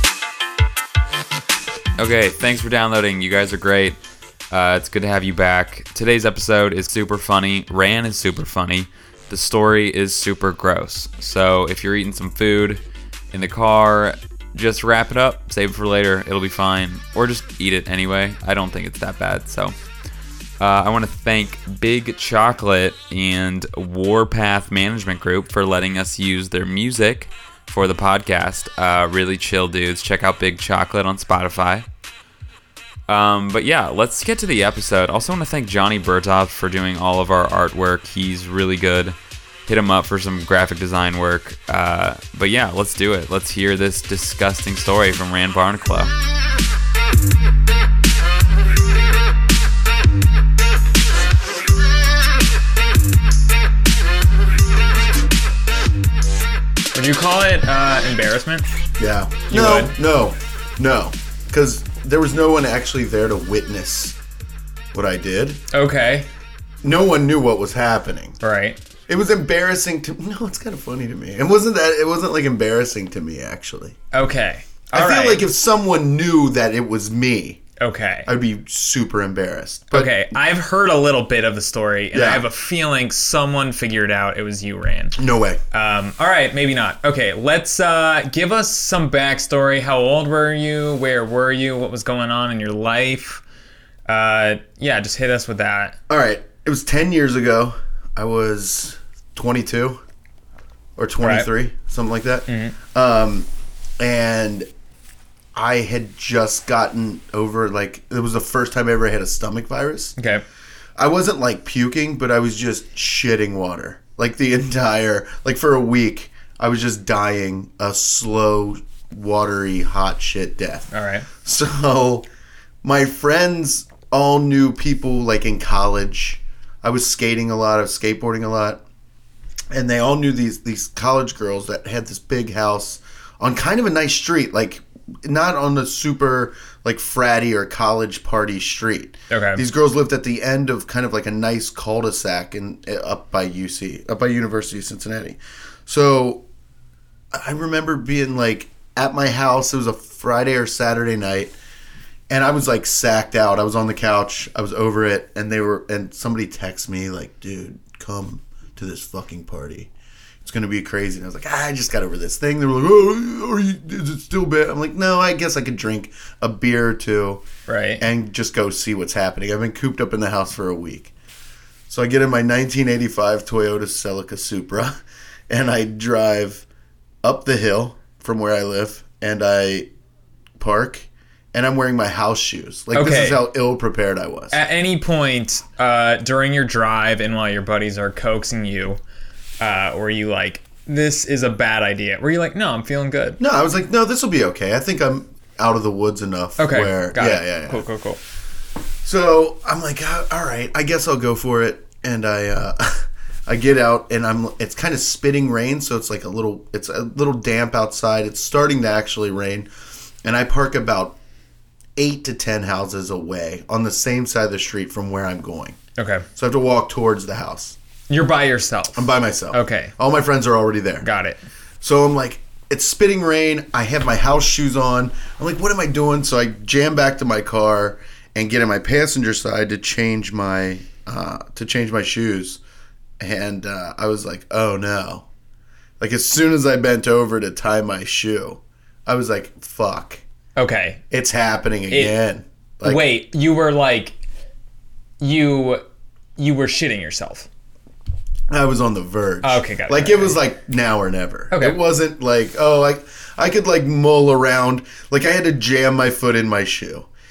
Okay, thanks for downloading. You guys are great. Uh, it's good to have you back. Today's episode is super funny. Ran is super funny. The story is super gross. So if you're eating some food in the car, just wrap it up, save it for later. It'll be fine. Or just eat it anyway. I don't think it's that bad. So uh, I want to thank Big Chocolate and Warpath Management Group for letting us use their music for the podcast. Uh, really chill dudes. Check out Big Chocolate on Spotify. Um, but yeah, let's get to the episode. Also, want to thank Johnny Bertov for doing all of our artwork. He's really good. Hit him up for some graphic design work. Uh, but yeah, let's do it. Let's hear this disgusting story from Rand Barnacle. Would you call it uh, embarrassment? Yeah. no, would? no, no. Because there was no one actually there to witness what I did. Okay. No one knew what was happening. Right. It was embarrassing to no, it's kind of funny to me. It wasn't that it wasn't like embarrassing to me actually. Okay. All I right. feel like if someone knew that it was me, okay. I'd be super embarrassed. But Okay. I've heard a little bit of the story, and I Yeah. have a feeling someone figured out it was you, Ran. no way. Um, all right, maybe not. Okay, let's uh, give us some backstory. How old were you? Where were you? What was going on in your life? Uh, yeah, just hit us with that. All right. It was 10 years ago. I was 22 or 23, something like that. Um, and I had just gotten over, like, it was the first time I ever had a stomach virus. Okay. I wasn't like puking, but I was just shitting water. Like, the entire, like, for a week, I was just dying a slow, watery, hot shit death. All right. So my friends all knew people like in college. I was skating a lot, I was skateboarding a lot. And they all knew these these college girls that had this big house on kind of a nice street, like not on the super like fratty or college party street. Okay. These girls lived at the end of kind of like a nice cul-de-sac and up by UC, up by University of Cincinnati. So I remember being like at my house. It was a Friday or Saturday night, and I was like sacked out. I was on the couch. I was over it, and they were and somebody texted me like, "Dude, come to this fucking party. It's gonna be crazy." And I was like, "Ah, "I just got over this thing." They were like, "Oh, are you, is it still bad?" I'm like, "No, I guess I could drink a beer or two Right. and just go see what's happening. I've been cooped up in the house for a week. So I get in my 1985 Toyota Celica Supra and I drive up the hill from where I live and I park and I'm wearing my house shoes. Like Okay. this is how ill prepared I was. at any point uh, during your drive and while your buddies are coaxing you, uh, were you like, this is a bad idea? Were you like, no, I'm feeling good? no, I was like, no, this will be okay. I think I'm out of the woods enough. Okay. Where, got yeah, it. yeah, yeah. Cool, cool, cool. So I'm like, "Ah, all right, I guess I'll go for it. And I, uh, I get out, and I'm. It's kind of spitting rain, so it's like a little. It's a little damp outside. It's starting to actually rain, and I park about eight to ten houses away on the same side of the street from where I'm going. Okay. So I have to walk towards the house. You're by yourself. I'm by myself. Okay. All my friends are already there. Got it. So I'm like, it's spitting rain. I have my house shoes on. I'm like, what am I doing? So I jam back to my car and get in my passenger side to change my uh, to change my shoes. And uh, I was like, oh no! Like as soon as I bent over to tie my shoe, I was like, fuck, Okay. it's happening again. like, Wait, you were like, you, you were shitting yourself. I was on the verge. Oh, Okay, got it, Like got it, it was like now or never. Okay. It wasn't like oh like I could like mull around. Like I had to jam my foot in my shoe